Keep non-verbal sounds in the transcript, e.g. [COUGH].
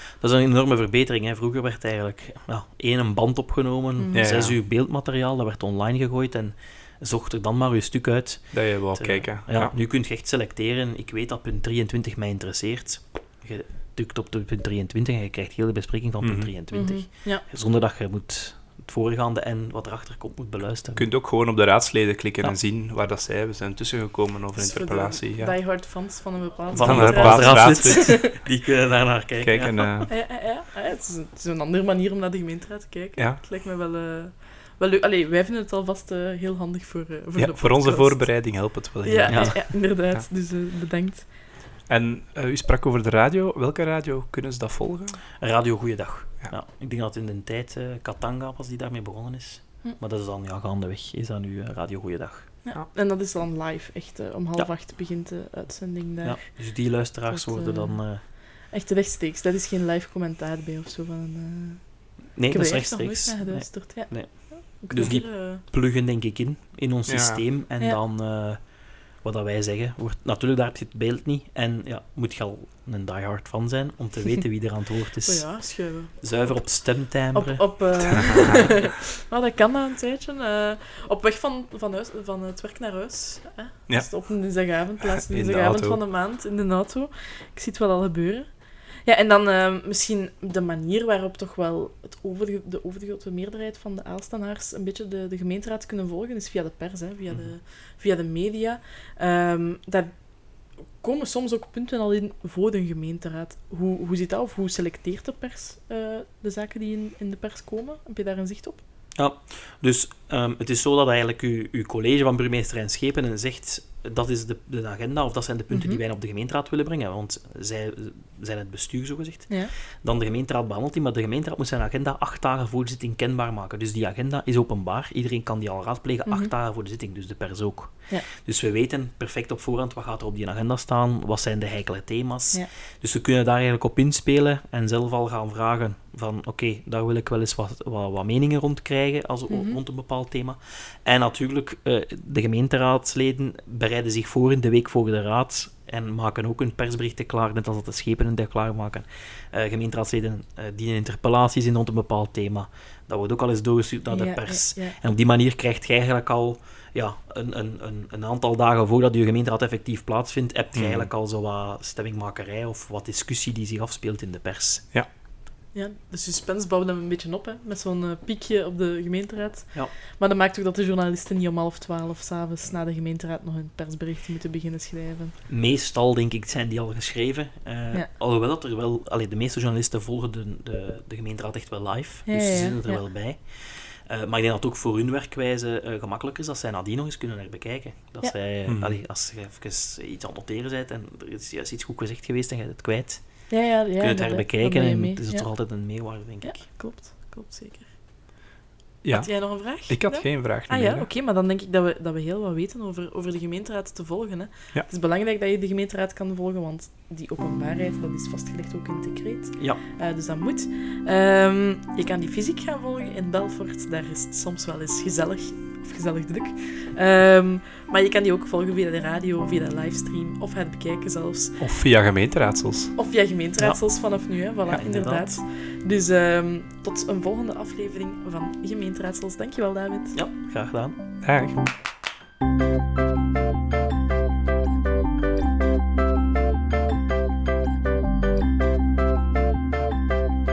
Dat is een enorme verbetering. Hè. Vroeger werd eigenlijk ja, één een band opgenomen. Ja, zes ja. uur beeldmateriaal, dat werd online gegooid en zocht er dan maar je stuk uit. Dat je wou te- kijken. Ja, Nu kun je echt selecteren. Ik weet dat punt 23 mij interesseert. Je drukt op de punt 23 en je krijgt heel de bespreking van punt Mhm. 23. mhm. Ja, Zonder dat je moet het voorgaande en wat erachter komt moet beluisteren. Je kunt ook gewoon op de raadsleden klikken Ja. en zien waar dat zij we zijn tussengekomen over dus de interpellatie. Ja. diehard fans van een bepaald Van een een bepaald raadslid. [LAUGHS] Die kunnen daar naar kijken. Kijk, ja. eh, Ja, ja, ja. ja, het, is een, het is een andere manier om naar de gemeenteraad te kijken. Ja. Het lijkt me wel, eh, wel leuk. Allee, wij vinden het alvast eh, heel handig voor, eh, voor ja, de voor onze voorbereiding helpt het wel. heel Ja, inderdaad. Dus bedankt. En eh, u sprak over de radio. Welke radio kunnen ze dat volgen? Radio Goeiedag. Ja. Ja. ik denk dat in de tijd eh, Katanga was die daarmee begonnen is. Hm. Maar dat is dan ja, gaandeweg. Is dat nu eh, Radio Goeiedag. Ja. Ja. En dat is dan live. Echt om half Ja. acht begint de uitzending daar. Ja. Dus die luisteraars Dat, worden dan... eh, Echt rechtstreeks. Dat is geen live commentaar bij of zo. Van, eh, nee, ik dat heb is er nog nooit rechtstreeks. naar geluisterd. Ja. Nee. Ja, ik Dus die- Pluggen denk ik in, in ons Ja. systeem. En Ja. dan... wat dat wij zeggen, wordt, natuurlijk daar heb je het beeld niet. En ja, moet je al een diehard fan zijn om te weten wie er aan het woord is. [LAUGHS] Oh ja, schuiven. Zuiver op stemtimbre. Op, op, eh, [LAUGHS] [LAUGHS] nou, dat kan na een tijdje. eh, op weg van, van, huis, van het werk naar huis. Hè? Ja. Dus op een dinsdagavond, laatste dinsdagavond van de maand in de auto. Ik zie het wel al gebeuren. Ja, en dan eh, misschien de manier waarop toch wel het overge de overgrote meerderheid van de Aalstenaars een beetje de, de gemeenteraad kunnen volgen, is via de pers, hè, via, de, via de media. Ehm, daar komen soms ook punten al in voor de gemeenteraad. Hoe, hoe zit dat? Of hoe selecteert de pers eh, de zaken die in, in de pers komen? Heb je daar een zicht op? Ja, dus ehm, het is zo dat eigenlijk uw, uw college van burgemeester en schepenen zegt dat is de, de agenda of dat zijn de punten Mhm. die wij op de gemeenteraad willen brengen, want zij zijn het bestuur, zogezegd. Ja. Dan de gemeenteraad behandelt die, maar de gemeenteraad moet zijn agenda acht dagen voor de zitting kenbaar maken. Dus die agenda is openbaar. Iedereen kan die al raadplegen Mhm. acht dagen voor de zitting, dus de pers ook. Ja. Dus we weten perfect op voorhand wat gaat er op die agenda staan, wat zijn de heikele thema's. Ja. Dus we kunnen daar eigenlijk op inspelen en zelf al gaan vragen van oké, daar wil ik wel eens wat, wat, wat meningen rond krijgen als, Mhm. rond een bepaald thema. En natuurlijk, eh, de gemeenteraadsleden bereiden zich voor in de week voor de raad en maken ook hun persberichten klaar, net als dat de schepenen dat klaarmaken. Eh gemeenteraadsleden eh, dienen interpellaties in rond een bepaald thema. Dat wordt ook al eens doorgestuurd naar de Ja, pers. ja, ja. En op die manier krijg je eigenlijk al ja, een, een, een, een aantal dagen voordat je gemeenteraad effectief plaatsvindt, heb je Mhm. eigenlijk al zo wat stemmingmakerij of wat discussie die zich afspeelt in de pers. Ja, de suspense bouwt hem een beetje op, hè, met zo'n eh, piekje op de gemeenteraad. Ja. Maar dat maakt ook dat de journalisten niet om half twaalf s'avonds na de gemeenteraad nog hun persberichten moeten beginnen schrijven. Meestal, denk ik, zijn die al geschreven. Eh, Ja. Alhoewel dat er wel... Allee, de meeste journalisten volgen de, de, de gemeenteraad echt wel live. Ja, dus ja, ze ja, zitten er ja. wel bij. Eh, maar ik denk dat het ook voor hun werkwijze eh, gemakkelijk is dat zij nadien nog eens kunnen herbekijken. Dat Ja. zij, Hmm. allee, als je even iets aan het noteren bent en er is juist iets goed gezegd geweest en je hebt het kwijt, Ja, ja, ja. kun je het herbekijken en het is ja. toch altijd een meerwaarde, denk Ja, ik. klopt. Klopt, zeker. Ja, Had jij nog een vraag? ik had Ja? geen vraag Ah meer. ja, hè. oké, maar dan denk ik dat we, dat we heel wat weten over, over de gemeenteraad te volgen. Hè. Ja. Het is belangrijk dat je de gemeenteraad kan volgen, want die openbaarheid dat is vastgelegd ook in het decreet. Ja. Eh, dus dat moet. Ehm, je kan die fysiek gaan volgen in Belfort. Daar is het soms wel eens gezellig of [LAUGHS] gezellig druk. Ehm, maar je kan die ook volgen via de radio, via de livestream of het bekijken zelfs. Of via gemeenteraadsels. Of via gemeenteraadsels vanaf nu, hè. Voilà, Ja, inderdaad. Dus ehm, tot een volgende aflevering van Gemeenteraadsels. Dankjewel, David. Ja, graag gedaan. Dag.